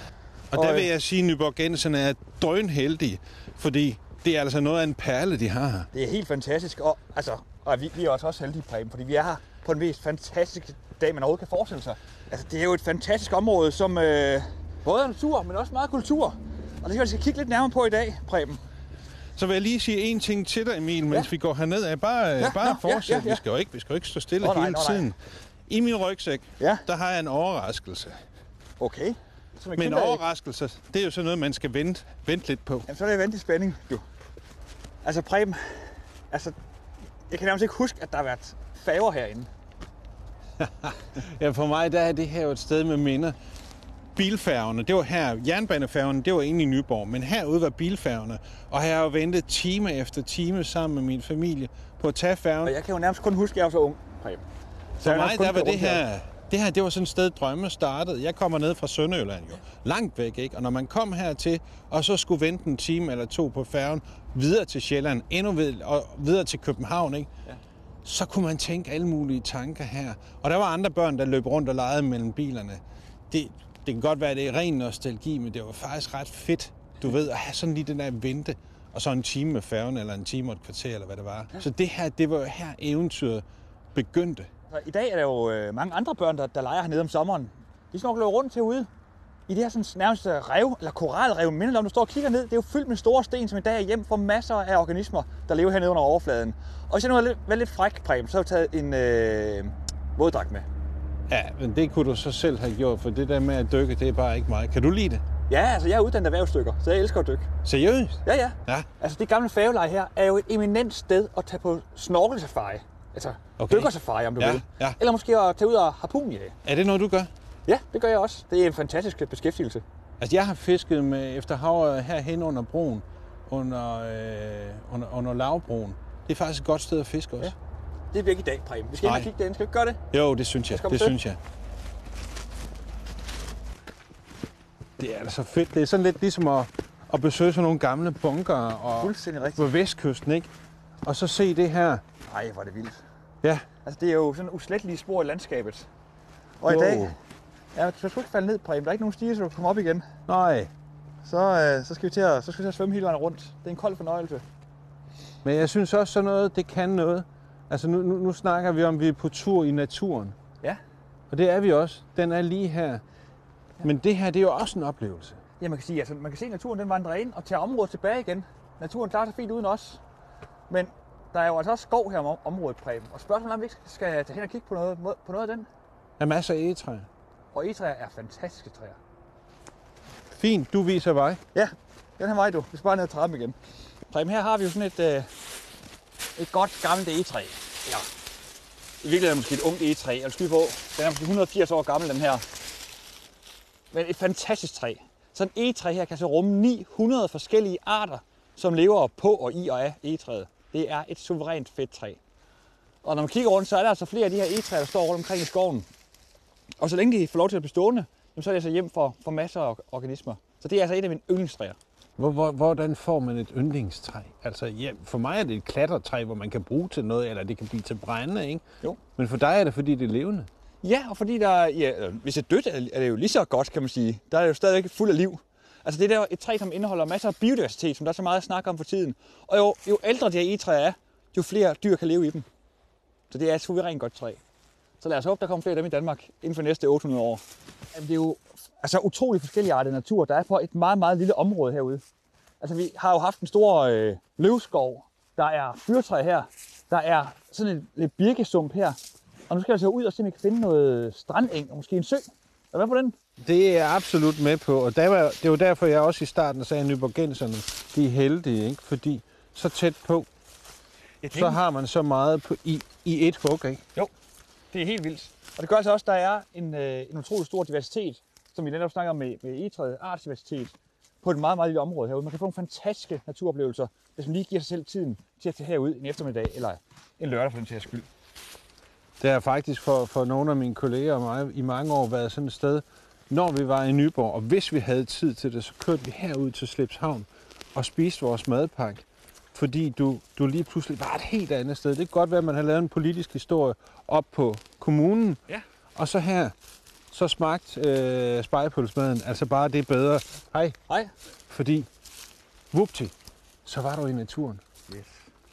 Og, Og, der øh, vil jeg sige, at Nyborgenserne er drønheldige, fordi det er altså noget af en perle, de har her. Det er helt fantastisk, og, altså, og vi, vi er også, også heldige, Preben, fordi vi er her på den mest fantastiske dag, man overhovedet kan forestille sig. Altså, det er jo et fantastisk område, som øh, både er natur, men også meget kultur. Og det kan vi skal kigge lidt nærmere på i dag, Preben. Så vil jeg lige sige en ting til dig, Emil, mens ja. vi går herned. Bare, Ja, bare ja, fortsæt. ja, ja, ja. Vi, skal jo ikke, vi skal jo ikke stå stille Åh, nej, hele nej. tiden. I min rygsæk, ja. der har jeg en overraskelse. Okay. Som Men overraskelse, det er jo sådan noget, man skal vente, vente lidt på. Jamen, så er det vent i spænding, du. Altså, Preben, altså, jeg kan nærmest ikke huske, at der har været faver herinde. Ja, for mig der er det her jo et sted med minder. Bilfærgerne, det var her. Jernbanefærgerne, det var inde i Nyborg. Men herude var bilfærgerne. Og her har jeg jo ventet time efter time sammen med min familie på at tage færgen. Og jeg kan jo nærmest kun huske, at jeg var så ung, Preben. For jeg har mig, der var det her. her, det her, det var sådan et sted, drømme startede. Jeg kommer ned fra Sønderjylland jo, langt væk, ikke? Og når man kom hertil, og så skulle vente en time eller to på færgen, videre til Sjælland, endnu ved, og videre til København, ikke? Ja. Så kunne man tænke alle mulige tanker her. Og der var andre børn, der løb rundt og legede mellem bilerne. Det, det kan godt være, at det er ren nostalgi, men det var faktisk ret fedt, du ved, at have sådan lige den der vente, og så en time med færgen, eller en time og et kvarter, eller hvad det var. Ja. Så det her, det var jo her eventyret begyndte. Så I dag er der jo øh, mange andre børn, der, der leger hernede om sommeren. De snokler jo rundt herude. i det her sådan, nærmest rev, eller koralrev, minder om, du står og kigger ned, det er jo fyldt med store sten, som i dag er hjem for masser af organismer, der lever hernede under overfladen. Og hvis jeg nu er lidt, lidt fræk, Preben, så har jeg taget en øh, våddragt med. Ja, men det kunne du så selv have gjort, for det der med at dykke, det er bare ikke mig. Kan du lide det? Ja, altså jeg er uddannet erhvervsstykker, så jeg elsker at dykke. Seriøst? Ja, ja. Ja. Altså det gamle færgeleje her er jo et eminent sted at tage på snorkelsafari. Altså okay. dykkersafari, om du Ja, vil. ja. Eller måske at tage ud og harpunjage. Er det noget, du gør? Ja, det gør jeg også. Det er en fantastisk beskæftigelse. Altså, jeg har fisket med efter her hen under broen, under, øh, under, under lavbroen. Det er faktisk et godt sted at fiske også. Det er ikke i dag, Preben. Vi skal ind og Nej. kigge derinde. Skal vi gøre det? Jo, det synes jeg. Det til. synes jeg. Det er da så fedt. Det er sådan lidt ligesom at, at besøge sådan nogle gamle bunker og Fuldstændig rigtigt. på vestkysten, ikke? Og så se det her. Nej, hvor er det vildt. Ja. Altså det er jo sådan uslettelige spor i landskabet. Og i Wow. dag, ja, du skal ikke falde ned, Preben. Der er ikke nogen stiger, så du kan komme op igen. Nej. Så, øh, så, skal vi til at, så skal vi til at svømme hele vejen rundt. Det er en kold fornøjelse. Men jeg synes også sådan noget, det kan noget. Altså nu, nu, nu snakker vi om, at vi er på tur i naturen. Ja. Og det er vi også. Den er lige her. Men det her, det er jo også en oplevelse. Ja, man kan sige, altså, man kan se, at naturen den vandrer ind og tager området tilbage igen. Naturen klarer sig fint uden os. Men der er jo altså også skov her om området, Preben. Og spørgsmålet er, om vi ikke skal tage hen og kigge på noget, på noget af den. Der er masser af egetræer. Og egetræer er fantastiske træer. Fint, du viser vej. Ja, den her vej du. Vi skal bare ned ad trappen igen. Preben, her har vi jo sådan et, øh, et godt gammelt egetræ. Ja. I virkeligheden måske et ungt egetræ. Jeg vil skyde på. Den er måske 180 år gammel, den her. Men et fantastisk træ. Sådan et egetræ her kan så rumme 900 forskellige arter, som lever på og i og af egetræet. Det er et suverænt fedt træ. Og når man kigger rundt, så er der altså flere af de her egetræer, der står rundt omkring i skoven. Og så længe de får lov til at blive stående, så er det altså hjem for, for masser af organismer. Så det er altså et af mine yndlingstræer. Hvor, hvor, hvordan får man et yndlingstræ? Altså, ja, for mig er det et klatretræ, hvor man kan bruge til noget, eller det kan blive til brænde, ikke? Jo. Men for dig er det, fordi det er levende. Ja, og fordi der, er- ja, øh, hvis det er dødt, er det jo lige så godt, kan man sige. Der er det jo stadigvæk fuld af liv. Altså det er der et træ, som indeholder masser af biodiversitet, som der er så meget at snakke om for tiden. Og jo, jo ældre de her egetræer er, jo flere dyr kan leve i dem. Så det er et suverænt godt træ. Så lad os håbe, der kommer flere af dem i Danmark inden for næste 800 år. Jamen, det er jo altså, utrolig forskellige arter natur, der er på et meget, meget lille område herude. Altså vi har jo haft en stor øh, løvskov, der er fyrtræ her, der er sådan en lidt birkesump her, og nu skal jeg så ud og se, om jeg kan finde noget strandeng og måske en sø. Er du med på den? Det er jeg absolut med på, og der var, det var derfor, jeg også i starten sagde, at nyborgenserne, de er heldige, ikke? Fordi så tæt på, Ja, så har man så meget på, i, i et hug, ikke? Jo, det er helt vildt. Og det gør altså også, at der er en, øh, en utrolig stor diversitet, som vi netop snakker om med, med egetræet, artsdiversitet, på et meget, meget lille område herude. Man kan få nogle fantastiske naturoplevelser, hvis man lige giver sig selv tiden til at tage herud en eftermiddag, eller en lørdag for den sags skyld. Det har faktisk for, for nogle af mine kolleger og mig i mange år været sådan et sted, når vi var i Nyborg, og hvis vi havde tid til det, så kørte vi herud til Slipshavn og spiste vores madpakke. Fordi du, du lige pludselig var et helt andet sted. Det kan godt være, at man har lavet en politisk historie op på kommunen. Ja. Og så her, så smagt øh, spejepølsmaden, altså bare det bedre. Hej. Hej. Fordi, vupti, så var du i naturen. Yes.